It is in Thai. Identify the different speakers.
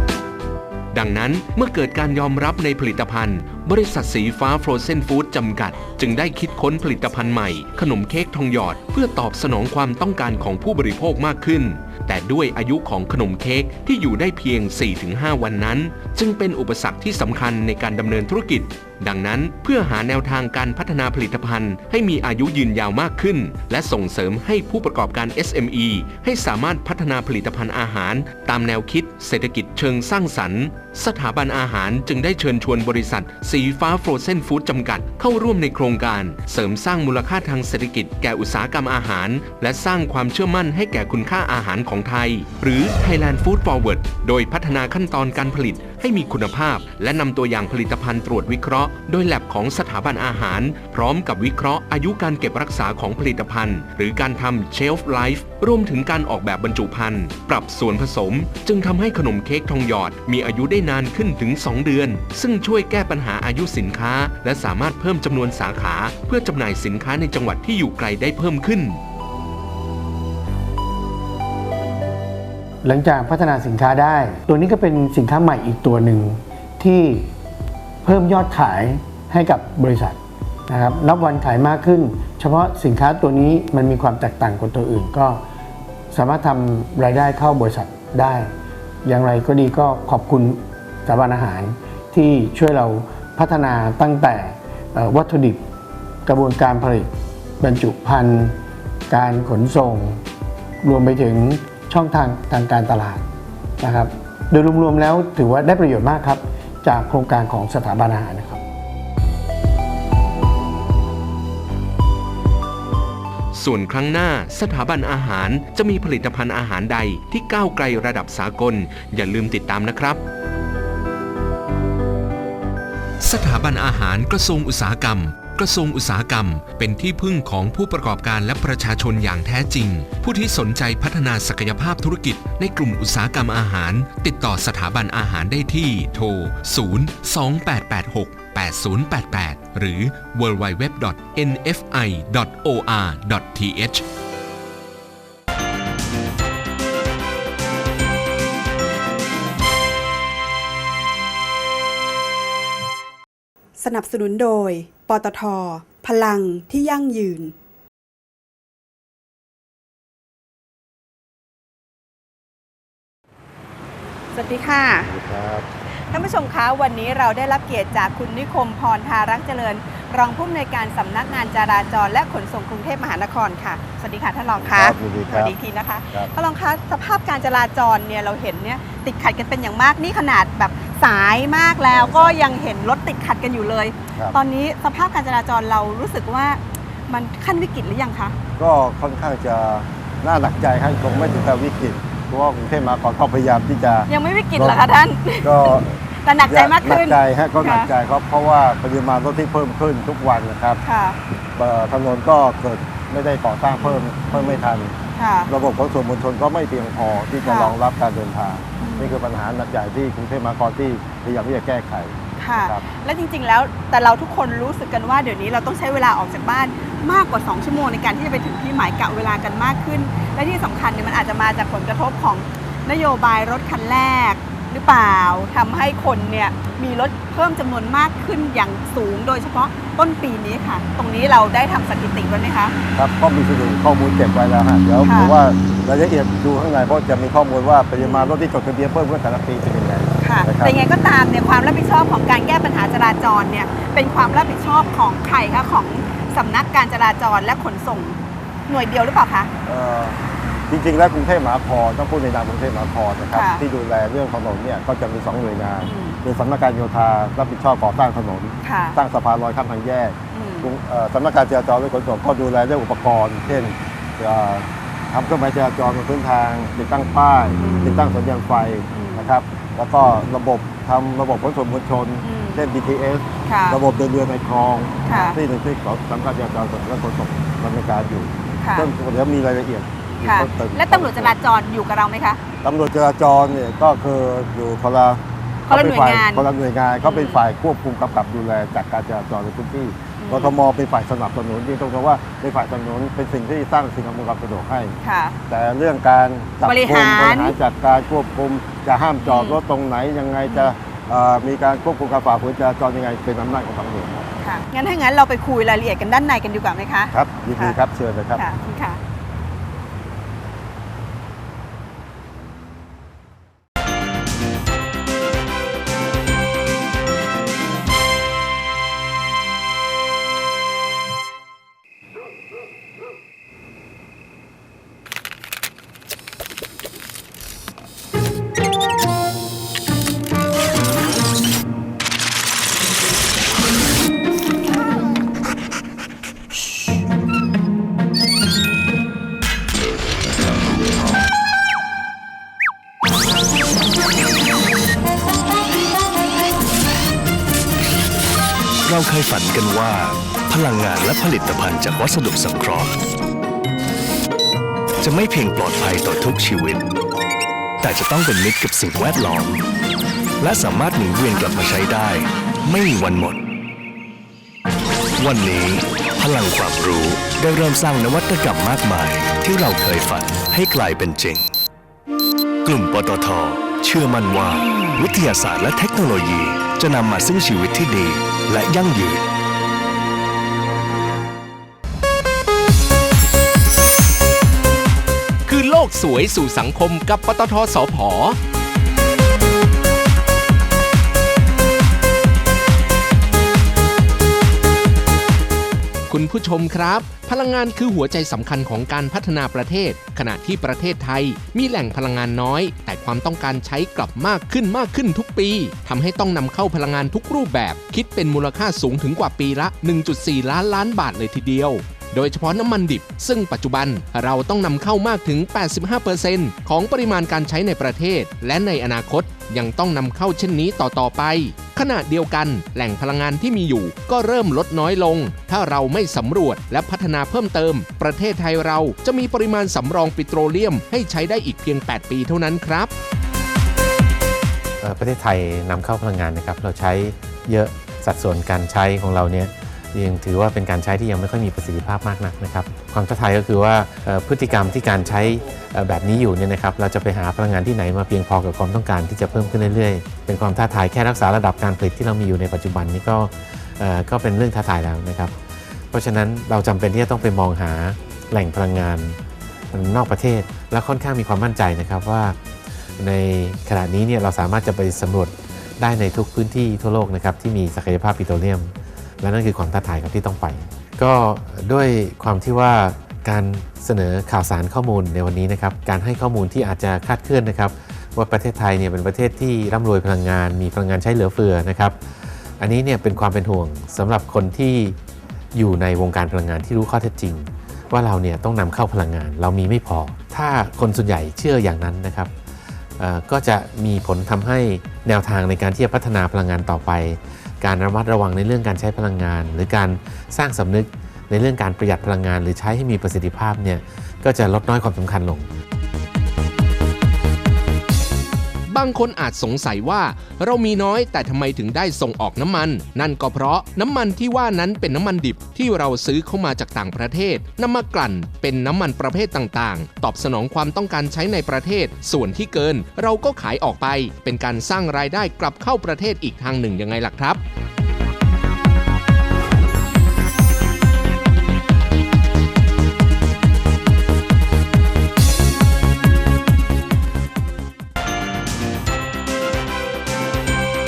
Speaker 1: ดังนั้นเมื่อเกิดการยอมรับในผลิตภัณฑ์ บริษัทสีฟ้าฟรอเซนฟู้ดจำกัด จึงได้คิดค้นผลิตภัณฑ์ใหม่ ขนมเค้กทองหยอด เพื่อตอบสนองความต้องการของผู้บริโภคมากขึ้น แต่ด้วยอายุของขนมเค้กที่อยู่ได้เพียง 4-5 วันนั้น จึงเป็นอุปสรรคที่สำคัญในการดำเนินธุรกิจ ดังนั้นเพื่อหาแนวทางการพัฒนาผลิตภัณฑ์ ให้มีอายุยืนยาวมากขึ้น และส่งเสริมให้ผู้ประกอบการ SME ให้สามารถพัฒนาผลิตภัณฑ์อาหาร ตามแนวคิด เศรษฐกิจเชิงสร้างสรรค์ สถาบันอาหารจึงได้เชิญชวนบริษัท สีฟ้าฟรอเซนฟู้ดจำกัด เข้าร่วมในโครงการ เสริมสร้างมูลค่าทางเศรษฐกิจแก่อุตสาหกรรมอาหาร และสร้างความเชื่อมั่นให้แก่คุณค่าอาหารของไทย หรือ Thailand Food Forward โดยพัฒนาขั้นตอนการผลิต ให้มีคุณภาพ และนำตัวอย่างผลิตภัณฑ์ตรวจวิเคราะห์ โดยแลบของสถาบันอาหาร พร้อมกับวิเคราะห์อายุการเก็บรักษาของผลิตภัณฑ์ หรือการทำเชลฟ์ไลฟ์รวมถึงการออกแบบบรรจุภัณฑ์ ปรับส่วนผสม จึงทำให้ขนมเค้กทองหยอด มีอายุได้นานขึ้นถึง 2 เดือน ซึ่งช่วยแก้ปัญหาอายุสินค้า และสามารถเพิ่มจำนวนสาขา เพื่อจำหน่ายสินค้าในจังหวัดที่อยู่ไกลได้เพิ่มขึ้น
Speaker 2: หลังจากพัฒนาสินค้าได้ ตัวนี้ก็เป็นสินค้าใหม่อีกตัวหนึ่งที่เพิ่มยอดขายให้กับบริษัทนะครับนับวันขายมากขึ้น เฉพาะสินค้าตัวนี้มันมีความแตกต่างกว่าตัวอื่น ก็สามารถทำรายได้เข้าบริษัทได้ อย่างไรก็ดีก็ขอบคุณสถาบันอาหารที่ช่วยเราพัฒนาตั้งแต่วัตถุดิบกระบวนการผลิต บรรจุภัณฑ์ การขนส่ง รวมไปถึง ช่องทางทางการตลาดนะครับ โดยรวมๆแล้วถือว่าได้ประโยชน์มากครับ จากโครงการของสถาบันอาหารนะครับ
Speaker 1: ส่วนครั้งหน้าสถาบันอาหารจะมีผลิตภัณฑ์อาหารใดที่ก้าวไกลระดับสากล อย่าลืมติดตามนะครับสถาบันอาหารกระทรวงอุตสาหกรรม กระทรวงอุตสาหกรรม เป็นที่พึ่งของผู้ประกอบการและประชาชนอย่างแท้จริง ผู้ที่สนใจพัฒนาศักยภาพธุรกิจ ในกลุ่มอุตสาหกรรมอาหาร ติดต่อสถาบันอาหารได้ที่โทร 0 2886 8088 หรือ www.nfi.or.th
Speaker 3: สนับสนุนโดย ปตท พลังที่ยั่งยืนสวัสดีค่ะท่านผู้ชมคะวันนี้เราได้รับเกียรติจากคุณนิคมพรทารักเจริญ รองผู้อำนวยการสำนักงานจราจรและขนส่งกรุงเทพมหานครค่ะสวัสดีค่ะท่านรองคะ
Speaker 4: ครับสวัสดีครับ
Speaker 3: อีกทีนะคะ
Speaker 4: ครับ
Speaker 3: ท่านรองคะสภาพการจราจรเนี่ยเราเห็นเนี่ยติดขัดกันเป็นอย่างมากนี่ขนาดแบบ สายมากแล้วก็ยังเห็นรถติดขัดกันอยู่เลย
Speaker 4: ครับ
Speaker 3: ตอนนี้สภาพการจราจรเรารู้สึกว่ามันขั้นวิกฤตหรือยังคะ
Speaker 4: ก็ค่อนข้างจะน่าหนักใจครับคงไม่ถึงกับวิกฤตเพราะว่ากรุงเทพมหานครก็พยายามที่จะ
Speaker 3: ยังไม่วิกฤตเหรอคะท่าน
Speaker 4: ก็
Speaker 3: แต่หนักใจมากขึ้น
Speaker 4: หนักใจฮะก็หนัก
Speaker 3: ค่ะ
Speaker 4: ใจครับเพราะว่าปริมาณรถที่เพิ่มขึ้นทุกวันนะครับ
Speaker 3: ค่ะ
Speaker 4: เอ่อถนนก็เกิดไม่ได้ก่อสร้างเพิ่มเพิ่มไม่ทัน
Speaker 3: ค่ะ
Speaker 4: ระบบขนส่งมวลชนก็ไม่เพียงพอที่จะ
Speaker 3: ค่ะ
Speaker 4: รองรับการเดินทาง
Speaker 3: อืม
Speaker 4: นี่คือปัญหาหนักใหญ่ที่กรุงเทพมหานครที่พยายามที่จะแก้ไข
Speaker 3: ค่ะ
Speaker 4: ครับ
Speaker 3: และจริงๆแล้วแต่เราทุกคนรู้สึกกันว่าเดี๋ยวนี้เราต้องใช้เวลาออกจากบ้านมากกว่า 2 ชั่วโมงในการที่จะไปถึงที่หมายกะเวลากันมากขึ้น และที่สำคัญเนี่ยมันอาจจะมาจากผลกระทบของนโยบายรถคันแรก หรือเปล่าทำให้คนเนี่ยมีรถเพิ่มจำนวนมากขึ้นอย่างสูง โดยเฉพาะต้นปีนี้ค่ะ ตรงนี้เราได้ทำสถิติไว้ไหมคะ
Speaker 4: ครับก็มีสรุปข้อมูลเก็บไว้แล้วฮะเดี๋ยว
Speaker 3: ค่ะ
Speaker 4: ผมว่ารายละเอียดดูข้างในเพราะจะมีข้อมูลว่าปริมาณรถที่จดทะเบียนเพิ่มขึ้นแต่ละปีเป็นยังไง
Speaker 3: ค่ะ
Speaker 4: นะครับ
Speaker 3: แต่ยังไงก็ตามเนี่ยความรับผิดชอบของการแก้ปัญหาจราจรเนี่ยเป็นความรับผิดชอบของใครคะของสำนักการจราจรและขนส่งหน่วยเดียวหรือเปล่าคะ
Speaker 4: เอ่อ จริงๆ แล้วกรุงเทพมหานครต้องพูดในนามกรุงเทพมหานครนะครับ
Speaker 3: ค่ะ
Speaker 4: ที่ดูแลเรื่องถนนเนี่ยก็จะมีสองหน่วยงาน
Speaker 3: อืม
Speaker 4: คือสำนักการโยธารับผิดชอบก่อสร้างถนน
Speaker 3: ค่ะ
Speaker 4: สร้างสะพานลอยข้ามทางแยก
Speaker 3: อืม
Speaker 4: กรุงเอ่อสำนักการจราจรและขนส่งก็ดูแลเรื่องอุปกรณ์ เช่นเอ่อทำเครื่องหมายจราจรบนพื้นทาง ติดตั้งป้าย
Speaker 3: อืม
Speaker 4: ติดตั้งสัญญาณไฟ
Speaker 3: อืม
Speaker 4: นะครับแล้วก็ระบบทำระบบขนส่งมวลชน
Speaker 3: อืม
Speaker 4: เช่น BTS
Speaker 3: ค่ะ
Speaker 4: ระบบเดินเรือในคลอง
Speaker 3: ค่ะ
Speaker 4: ที่หนึ่งที่ของสำนักการจราจรและขนส่งดำเนินการอยู่
Speaker 3: ค่ะ
Speaker 4: ซึ่งเดี๋ยวมีรายละเอียดอีก
Speaker 3: ค่ะ
Speaker 4: เพิ่มเติม
Speaker 3: และตำรวจจราจรอยู่กับเราไหมคะ
Speaker 4: ตำรวจจราจรเนี่ยก็คืออยู่คนละ
Speaker 3: คนละหน่วยงาน
Speaker 4: คนละหน่วยงานเขาเป็น
Speaker 3: อืม
Speaker 4: ฝ่ายควบคุมกำกับดูแลจัดการจราจรในพื้นที่
Speaker 3: อืม
Speaker 4: กทมเป็นฝ่ายสนับสนุนจริงๆตรงๆว่าเป็นฝ่ายสนับสนุนเป็นสิ่งที่สร้างสิ่งอำนวยความสะดวกให้
Speaker 3: ค่ะ
Speaker 4: แต่เรื่องการจับบ
Speaker 3: ริ
Speaker 4: กุม
Speaker 3: หาร
Speaker 4: บริหารจัดการควบคุมจะห้ามจอด
Speaker 3: อืม
Speaker 4: รถตรงไหนยังไงจะเอ่อมีการควบคุมการฝ่าฝืนจราจรยังไงเป็นอำนาจของตำรวจ
Speaker 3: ค่ะงั้นถ้างั้นเราไปคุยรายละเอียดกันด้านในกันดีกว่าไหมคะ
Speaker 4: ครับยินดี
Speaker 3: ค่ะ
Speaker 4: ครับเชิญเลยครับ
Speaker 3: ค่ะขอบคุณค่ะ
Speaker 5: เรคยฝันกันว่า พลังงานและผลิตภัณฑ์จากวัสดุสังเคราะห์ จะไม่เพียงปลอดภัยต่อทุกชีวิต แต่จะต้องเป็นมิตรกับสิ่งแวดล้อม และสามารถหมุนเวียนกลับมาใช้ได้ ไม่มีวันหมด วันนี้พลังความรู้ได้เริ่มสร้างนวัตกรรมมากมาย ที่เราเคยฝันให้กลายเป็นจริง กลุ่มปตทเชื่อมั่นว่า วิทยาศาสตร์และเทคโนโลยี จะนำมาซึ่งชีวิตที่ดีและยั่งยืน
Speaker 1: คือโลกสวยสู่สังคมกับปตทสพ คุณผู้ชมครับ พลังงานคือหัวใจสำคัญของการพัฒนาประเทศ ขณะที่ประเทศไทยมีแหล่งพลังงานน้อย แต่ความต้องการใช้กลับมากขึ้นมากขึ้นทุกปีทำให้ต้องนำเข้าพลังงานทุกรูปแบบ คิดเป็นมูลค่าสูงถึงกว่าปีละ 1.4 ล้านล้านบาทเลยทีเดียวโดยเฉพาะน้ำมันดิบ ซึ่งปัจจุบันเราต้องนำเข้ามากถึง 85%ของปริมาณการใช้ในประเทศ และในอนาคต ยังต้องนำเข้าเช่นนี้ต่อๆไป ขณะเดียวกันแหล่งพลังงานที่มีอยู่ ก็เริ่มลดน้อยลง ถ้าเราไม่สำรวจและพัฒนาเพิ่มเติม ประเทศไทยเราจะมีปริมาณสำรองปิโตรเลียม ให้ใช้ได้อีกเพียง 8 ปีเท่านั้นครับ
Speaker 6: ประเทศไทยนำเข้าพลังงานนะครับเราใช้เยอะสัดส่วนการใช้ของเราเนี่ย ยังถือว่าเป็นการใช้ที่ยังไม่ค่อยมีประสิทธิภาพมากนักนะครับความท้าทายก็คือว่าพฤติกรรมที่การใช้แบบนี้อยู่เนี่ยนะครับเราจะไปหาพลังงานที่ไหนมาเพียงพอกับความต้องการที่จะเพิ่มขึ้นเรื่อยๆ เป็นความท้าทายแค่รักษาระดับการผลิตที่เรามีอยู่ในปัจจุบันนี้ก็ก็เป็นเรื่องท้าทายแล้วนะครับ เพราะฉะนั้นเราจำเป็นที่จะต้องไปมองหาแหล่งพลังงานนอกประเทศ และค่อนข้างมีความมั่นใจนะครับว่า ในขณะนี้เนี่ยเราสามารถจะไปสำรวจได้ในทุกพื้นที่ทั่วโลกนะครับที่มีศักยภาพปิโตรเลียม และนั่นคือความท้าทายครับที่ต้องไป ก็ด้วยความที่ว่าการเสนอข่าวสารข้อมูลในวันนี้นะครับการให้ข้อมูลที่อาจจะคาดเคลื่อนนะครับ ว่าประเทศไทยเนี่ยเป็นประเทศที่ร่ำรวยพลังงาน มีพลังงานใช้เหลือเฟือนะครับ อันนี้เนี่ยเป็นความเป็นห่วงสำหรับคนที่อยู่ในวงการพลังงานที่รู้ข้อเท็จจริง ว่าเราเนี่ยต้องนำเข้าพลังงาน เรามีไม่พอ ถ้าคนส่วนใหญ่เชื่ออย่างนั้นนะครับก็จะมีผลทำให้แนวทางในการที่จะพัฒนาพลังงานต่อไป การระมัดระวังในเรื่องการใช้พลังงาน หรือการสร้างสำนึกในเรื่องการประหยัดพลังงาน หรือใช้ให้มีประสิทธิภาพเนี่ยก็จะลดน้อยความสำคัญลง
Speaker 1: บางคนอาจสงสัยว่า เรามีน้อยแต่ทำไมถึงได้ส่งออกน้ำมัน นั่นก็เพราะน้ำมันที่ว่านั้นเป็นน้ำมันดิบที่เราซื้อเข้ามาจากต่างประเทศนำมากลั่นเป็นน้ำมันประเภทต่างๆ ตอบสนองความต้องการใช้ในประเทศ ส่วนที่เกิน เราก็ขายออกไป เป็นการสร้างรายได้กลับเข้าประเทศอีกทางหนึ่งยังไงล่ะครับ